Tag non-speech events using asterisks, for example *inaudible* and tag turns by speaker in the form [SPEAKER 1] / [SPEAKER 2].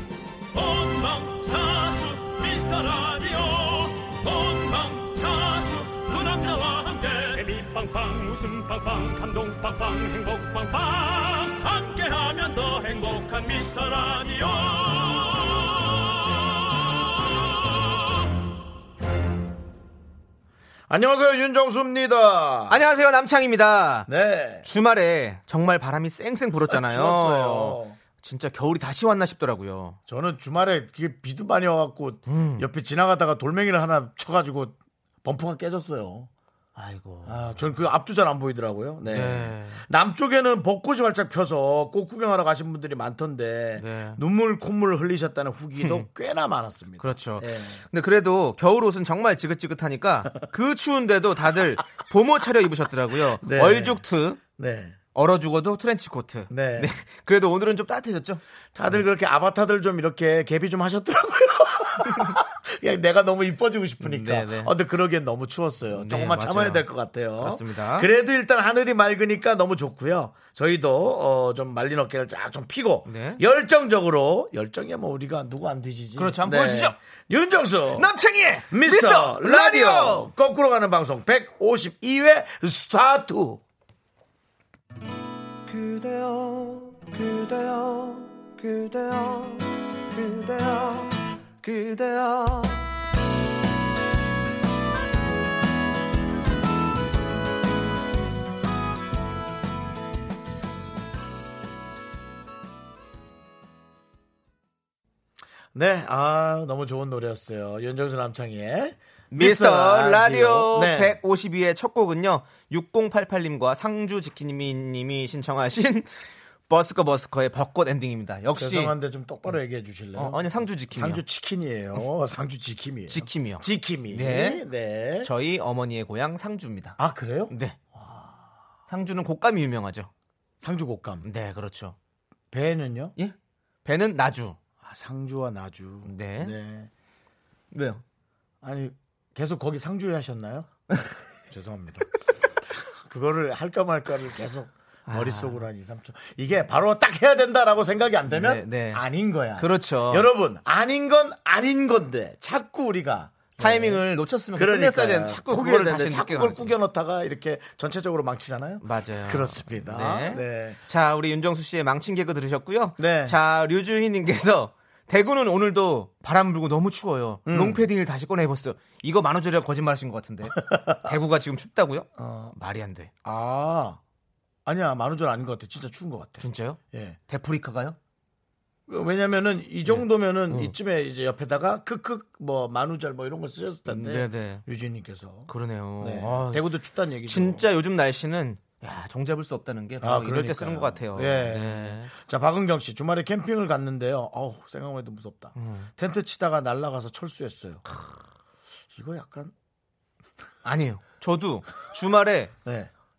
[SPEAKER 1] 본방사수 미스터 라디오 본방사수 그 남자와 함께 재미 빵빵 웃음 빵빵 감동 빵빵 행복 빵빵 함께하면 더 행복한 미스터 라디오
[SPEAKER 2] 안녕하세요 윤정수입니다
[SPEAKER 3] 아. 안녕하세요 남창입니다.
[SPEAKER 2] 네
[SPEAKER 3] 주말에 정말 바람이 쌩쌩 불었잖아요.
[SPEAKER 2] 추웠어요.
[SPEAKER 3] 진짜 겨울이 다시 왔나 싶더라고요.
[SPEAKER 2] 저는 주말에 이게 비도 많이 와갖고
[SPEAKER 3] 음.
[SPEAKER 2] 옆에 지나가다가 돌멩이를 하나 쳐가지고 범퍼가 깨졌어요
[SPEAKER 3] 아이고.
[SPEAKER 2] 아, 저는 그 앞도 잘 안 보이더라고요. 네.
[SPEAKER 3] 네.
[SPEAKER 2] 남쪽에는 벚꽃이 활짝 펴서 꽃 구경하러 가신 분들이 많던데
[SPEAKER 3] 네.
[SPEAKER 2] 눈물 콧물 흘리셨다는 후기도 꽤나 많았습니다.
[SPEAKER 3] 그렇죠.
[SPEAKER 2] 예.
[SPEAKER 3] 근데 그래도 겨울 옷은 정말 지긋지긋하니까
[SPEAKER 2] *laughs*
[SPEAKER 3] 그 추운데도 다들 보모 차려 입으셨더라고요.
[SPEAKER 2] 네.
[SPEAKER 3] 얼죽트,
[SPEAKER 2] 네.
[SPEAKER 3] 얼어 죽어도 트렌치 *laughs* 코트.
[SPEAKER 2] 네.
[SPEAKER 3] 그래도 오늘은 좀 따뜻해졌죠?
[SPEAKER 2] 다들 그렇게 아바타들 좀 이렇게 갭이 좀 하셨더라고요. *laughs* 그냥 내가 너무 이뻐지고 싶으니까.
[SPEAKER 3] 네, 네.
[SPEAKER 2] 어, 근데 그러기엔 너무 추웠어요.
[SPEAKER 3] 네,
[SPEAKER 2] 조금만 참아야
[SPEAKER 3] 맞아요.
[SPEAKER 2] 될 것 같아요.
[SPEAKER 3] 그렇습니다.
[SPEAKER 2] 그래도 일단 하늘이 맑으니까 너무 좋고요. 저희도 어, 좀 말린 어깨를 쫙 좀 펴고
[SPEAKER 3] 네.
[SPEAKER 2] 열정적으로 열정이야 뭐 우리가 누구 안 뒤지지. 네.
[SPEAKER 3] 그렇죠. 한번 보여주시죠.
[SPEAKER 2] 윤정수
[SPEAKER 3] 남창희의
[SPEAKER 2] 미스터 라디오 거꾸로 가는 방송 152회 스타트.
[SPEAKER 4] 그대여 그대여 그대여 그대여 그대여
[SPEAKER 2] 네, 아 너무 좋은 노래였어요. 윤정수 남창희의
[SPEAKER 3] 미스터 라디오
[SPEAKER 2] 네.
[SPEAKER 3] 152의 첫 곡은요. 6088님과 상주지키님이 신청하신 *laughs* 버스커 버스커의 벚꽃 엔딩입니다. 역시
[SPEAKER 2] 죄송한데 좀 똑바로 얘기해 주실래요?
[SPEAKER 3] 어, 아니 상주지킴이요.
[SPEAKER 2] 상주 치킨이에요. 상주 지킴이에요.
[SPEAKER 3] 지킴이요.
[SPEAKER 2] 지킴이. 네.
[SPEAKER 3] 네. 저희 어머니의 고향 상주입니다.
[SPEAKER 2] 아 그래요?
[SPEAKER 3] 네. 상주는 곶감이 유명하죠.
[SPEAKER 2] 상주 곶감.
[SPEAKER 3] 네, 그렇죠.
[SPEAKER 2] 배는요?
[SPEAKER 3] 예? 배는 나주.
[SPEAKER 2] 아, 상주와 나주.
[SPEAKER 3] 네. 왜요?
[SPEAKER 2] 아니 계속 거기 상주에
[SPEAKER 3] *laughs*
[SPEAKER 2] 하셨나요? 죄송합니다. 그거를 할까 말까를 계속
[SPEAKER 3] 아.
[SPEAKER 2] 머릿속으로 한 2, 3초. 이게 바로 딱 해야 된다라고 생각이 안 되면
[SPEAKER 3] 네, 네.
[SPEAKER 2] 아닌 거야.
[SPEAKER 3] 그렇죠.
[SPEAKER 2] 여러분, 아닌 건 아닌 건데 자꾸 우리가
[SPEAKER 3] 타이밍을 놓쳤으면 끝냈어야 되는 자꾸
[SPEAKER 2] 포기해야
[SPEAKER 3] 네. 그거를 다시
[SPEAKER 2] 되는데 자꾸
[SPEAKER 3] 느껴가지고.
[SPEAKER 2] 그걸 꾸겨넣다가 이렇게 전체적으로 망치잖아요.
[SPEAKER 3] 맞아요.
[SPEAKER 2] 그렇습니다.
[SPEAKER 3] 네.
[SPEAKER 2] 네.
[SPEAKER 3] 자, 우리 윤정수 씨의 망친 개그 들으셨고요.
[SPEAKER 2] 네.
[SPEAKER 3] 자, 류주희 님께서 대구는 오늘도 바람 불고 너무 추워요.
[SPEAKER 2] 음.
[SPEAKER 3] 롱패딩을 다시 꺼내 입었어요. 이거 만우절이라 거짓말하신 것
[SPEAKER 2] *laughs*
[SPEAKER 3] 같은데. 대구가 지금 춥다고요?
[SPEAKER 2] 어,
[SPEAKER 3] 말이 안 돼.
[SPEAKER 2] 아 아니야 만우절 아닌 것 같아. 진짜 추운 것 같아.
[SPEAKER 3] 진짜요? 음,
[SPEAKER 2] 예.
[SPEAKER 3] 데프리카가요?
[SPEAKER 2] 왜냐면은 이
[SPEAKER 3] 예.
[SPEAKER 2] 정도면은
[SPEAKER 3] 어.
[SPEAKER 2] 이쯤에 이제 옆에다가 크크 뭐 만우절 뭐 이런 걸 쓰셨을 텐데
[SPEAKER 3] 네, 네.
[SPEAKER 2] 유진님께서
[SPEAKER 3] 그러네요.
[SPEAKER 2] 네.
[SPEAKER 3] 아,
[SPEAKER 2] 대구도 춥단 얘기죠.
[SPEAKER 3] 진짜 요즘 날씨는 야, 종잡을 수 없다는 게 바로
[SPEAKER 2] 아,
[SPEAKER 3] 이럴
[SPEAKER 2] 그러니까요.
[SPEAKER 3] 때 쓰는 것 같아요.
[SPEAKER 2] 예.
[SPEAKER 3] 네.
[SPEAKER 2] 자 박은경 씨 주말에 캠핑을 갔는데요. 어우 생각만 해도 무섭다.
[SPEAKER 3] 음.
[SPEAKER 2] 텐트 치다가 날아가서 철수했어요. 이거 약간
[SPEAKER 3] 아니에요. 저도 주말에
[SPEAKER 2] 네.